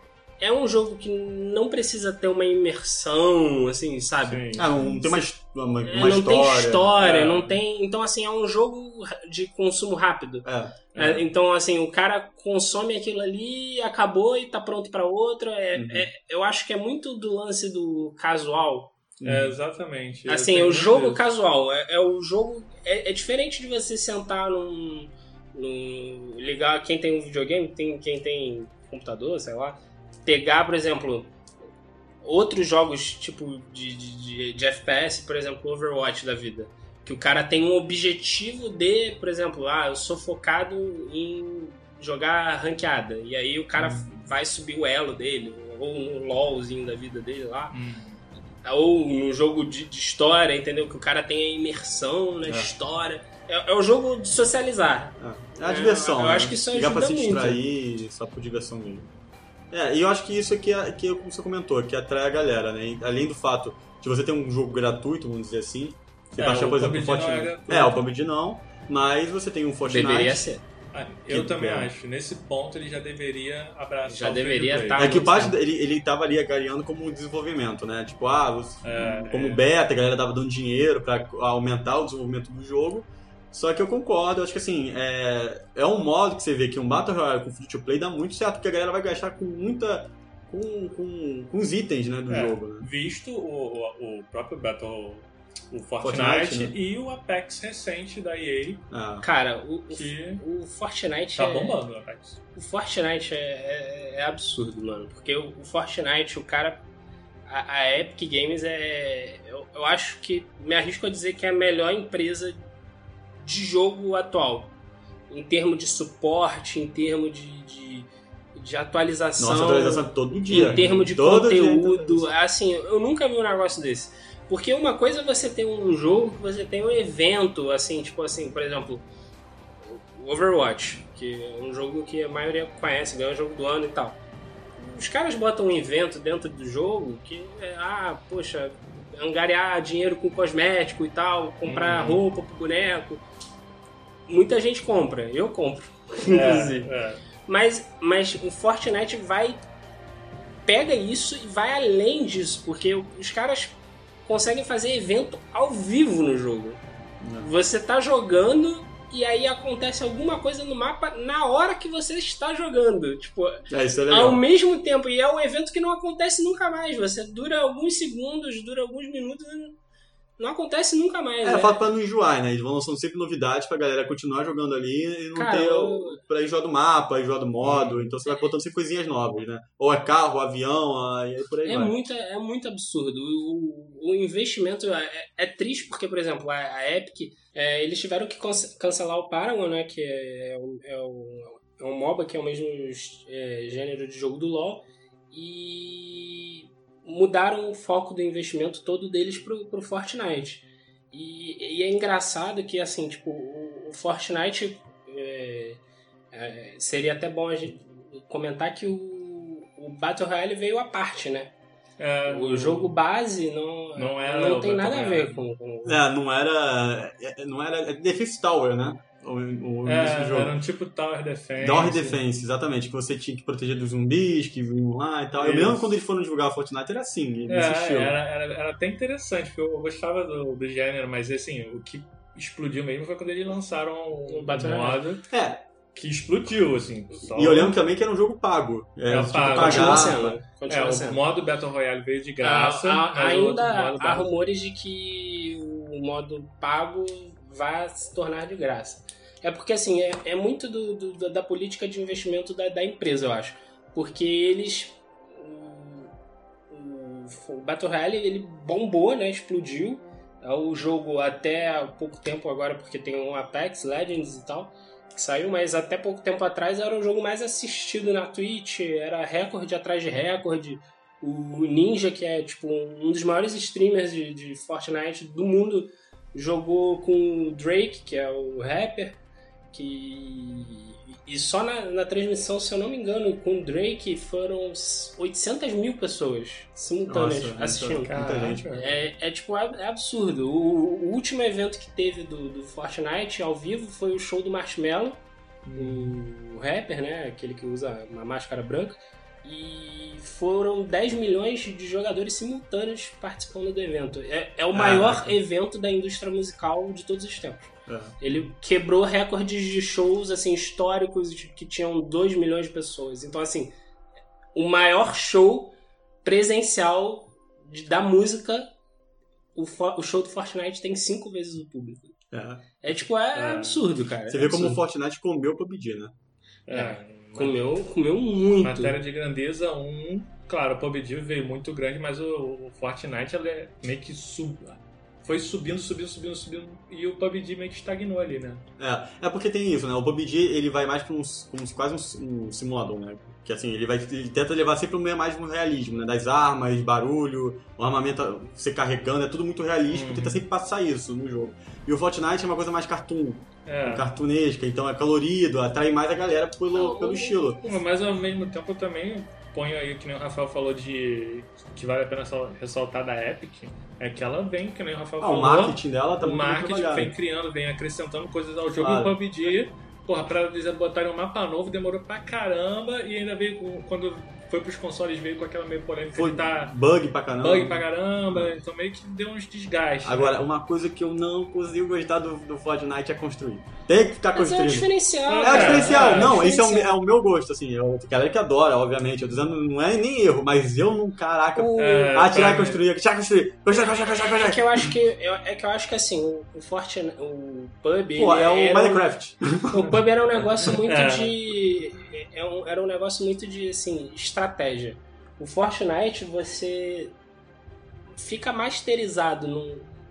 É um jogo que não precisa ter uma imersão, assim, sabe? Sim. Ah, não tem uma, his- uma, É, uma não tem história. história, É. não tem. Então, assim, é um jogo de consumo rápido. É. É, então, assim, o cara consome aquilo ali, acabou e tá pronto pra outro. É, Uhum. é- eu acho que é muito do lance do casual. É, exatamente. Eu Assim, o jogo casual. É, é o jogo. É, é diferente de você sentar num, num- Ligar. Quem tem um videogame, tem, quem tem computador, sei lá. Pegar, por exemplo. Outros jogos, tipo de, de, de, FPS, por exemplo, Overwatch da vida. Que o cara tem um objetivo de, por exemplo, ah, eu sou focado em jogar ranqueada. E aí o cara vai subir o elo dele, ou um LOLzinho da vida dele lá Hum. Ou no jogo de, de história, entendeu? Que o cara tem a imersão na É. história. É, é o jogo de socializar. É, é a É, diversão. eu né? acho que isso Ligar pra se ajuda muito. distrair só por diversão mesmo. É, e eu acho que isso aqui é que, como você comentou, que atrai a galera, né? E Além do fato de você ter um jogo gratuito, vamos dizer assim. Você É, baixar, por exemplo, o é Fortnite. É, o PUBG não. Mas você tem um Fortnite. Deveria ser. Ah, eu Que também bom. acho. Nesse ponto ele já deveria abraçar Já o deveria to tá-. É que parte ele, ele tava ali agariando como um desenvolvimento, né? Tipo, ah, você- É, como é. beta, a galera tava dando dinheiro pra aumentar o desenvolvimento do jogo. Só que eu concordo, eu acho que assim, é, é um modo que você vê que um Battle Royale com free to play dá muito certo, porque a galera vai gastar com muita. com, com, com os itens né, do É, jogo. Né? Visto o, o, o próprio Battle, o Fortnite, Fortnite, né? e o Apex recente da EA, Ah, Cara, o, o, que o Fortnite tá é, bombando o Apex. O Fortnite é, é- é absurdo, mano. Porque o, o Fortnite, o cara. A, a Epic Games é. Eu, eu acho que. Me arrisco a dizer que é a melhor empresa de jogo atual. Em termos de suporte, em termos de, de, de atualização. nossa, atualização todo dia. Em termos de Todo dia conteúdo, atualização. assim, eu nunca vi um negócio desse. Porque uma coisa é você ter um jogo que você tem um evento, assim, tipo assim, por exemplo, Overwatch, que é um jogo que a maioria conhece, ganhou o jogo do ano e tal. Os caras botam um evento dentro do jogo que é, ah, poxa, angariar dinheiro com cosmético e tal, comprar Uhum. roupa pro boneco. Muita gente compra, eu compro, inclusive. É, é. Mas, mas o Fortnite vai. pega isso e vai além disso, porque os caras conseguem fazer evento ao vivo no jogo. É. Você tá jogando e aí acontece alguma coisa no mapa na hora que você está jogando. Tipo, É, é ao mesmo tempo. E é um evento que não acontece nunca mais. Você dura alguns segundos, dura alguns minutos não acontece nunca mais. É, né? fato pra não enjoar, né? Eles vão lançando sempre novidades pra galera continuar jogando ali e não Cara, ter. eu- Pra enjoar do mapa, enjoar do modo. Então você vai botando sempre coisinhas novas, né? Ou é carro, avião, aí por aí É vai. muito, é muito absurdo. O, o investimento é, é triste porque, por exemplo, a, a Epic, é, eles tiveram que cance- cancelar o Paragon, né? Que é, o- é, o, é um MOBA, que é o mesmo é, gênero de jogo do LoL. E mudaram o foco do investimento todo deles pro, pro Fortnite. E, e é engraçado que, assim, tipo, o, o Fortnite... é, é, seria até bom a gente comentar que o, o Battle Royale veio à parte, né? É, O jogo base não, Não era não tem Battle nada a Royale. ver com. com- É, não era. é, Não era. É Defense Tower, né? O, o é, início do jogo. era um tipo Tower Defense. Tower Defense, exatamente. Que você tinha que proteger dos zumbis que vinham lá e tal. Eu Isso. mesmo quando eles foram divulgar a Fortnite era assim, É, era, era, era até interessante, porque eu gostava do, do gênero, mas assim, o que explodiu mesmo foi quando eles lançaram o Battle modo É, que explodiu, assim. só- e eu lembro também que era um jogo pago. É, que pago. pagar. Continua sendo. É, Continua o modo Battle Royale veio de graça. Ah, ah, outro ainda há rumores de que o modo pago vai se tornar de graça. É porque, assim, é, é muito do, do- da política de investimento da, da empresa, eu acho. Porque eles. O, o Battle Royale, ele bombou, né? Explodiu. É o jogo até pouco tempo agora, porque tem um Apex Legends e tal, que saiu, mas até pouco tempo atrás era o jogo mais assistido na Twitch, era recorde atrás de recorde. O Ninja, que é tipo um dos maiores streamers de, de Fortnite do mundo, jogou com o Drake, que é o rapper, que. E só na, na transmissão, se eu não me engano, com o Drake foram 800 mil pessoas simultâneas Nossa, assistindo. Caraca. É, é tipo é é absurdo. O, o último evento que teve do, do Fortnite ao vivo foi o show do Marshmello, o rapper, né? Aquele que usa uma máscara branca. E foram 10 milhões de jogadores simultâneos participando do evento. É, é o maior evento da indústria musical de todos os tempos. É. Ele quebrou recordes de shows assim históricos que tinham 2 milhões de pessoas. Então, assim, o maior show presencial de- da música, o, o show do Fortnite tem cinco vezes o público. É. É tipo, é, É. absurdo, cara. Você vê como o absurdo. Fortnite comeu o PUBG, né? É, Comeu, comeu muito. Matéria de grandeza 1, claro, o PUBG veio muito grande, mas o, o Fortnite ele é meio que sub, foi subindo, subindo, subindo, subindo, e o PUBG meio que estagnou ali, né? É, é porque tem isso, né? O PUBG ele vai mais pra um, como se- quase um, um simulador, né? Que assim, ele vai ele tenta levar sempre um meio mais no realismo, né? Das armas, barulho, o armamento você carregando, é tudo muito realístico, Uhum. tenta sempre passar isso no jogo. E o Fortnite é uma coisa mais cartoon, É. cartunesca, então é colorido, atrai mais a galera pelo, pelo o- estilo. Mas ao mesmo tempo também ponho aí, que nem o Rafael falou de. que vale a pena sal- ressaltar da Epic, é que ela vem, que nem o Rafael Ah, falou. o marketing dela tá o muito bem marketing vem criando, vem acrescentando coisas ao jogo Claro. e o PUBG, porra, pra eles botarem um mapa novo demorou pra caramba e ainda veio quando foi pros consoles veio com aquela meio polêmica Foi tá bug pra caramba. bug pra caramba, então meio que deu uns desgastes. Agora, né? uma coisa que eu não consigo gostar do, do Fortnite é construir. Tem que ficar Mas é construindo. diferencial. É o É, diferencial. é, não, esse é o, diferencial. é o meu gosto, assim. Eu, galera que adora, obviamente. Eu tô dizendo, não é nem erro, mas eu não, caraca. O- É, atirar e pra- construir, atirar e construir. Construir, construir, construir, É que eu acho que eu- é que eu acho que assim, o, o Fortnite, o pub, Pô, é o era um- Minecraft. o pub era um negócio muito É. de é um- era um negócio muito de assim, estratégia. O Fortnite você fica masterizado no,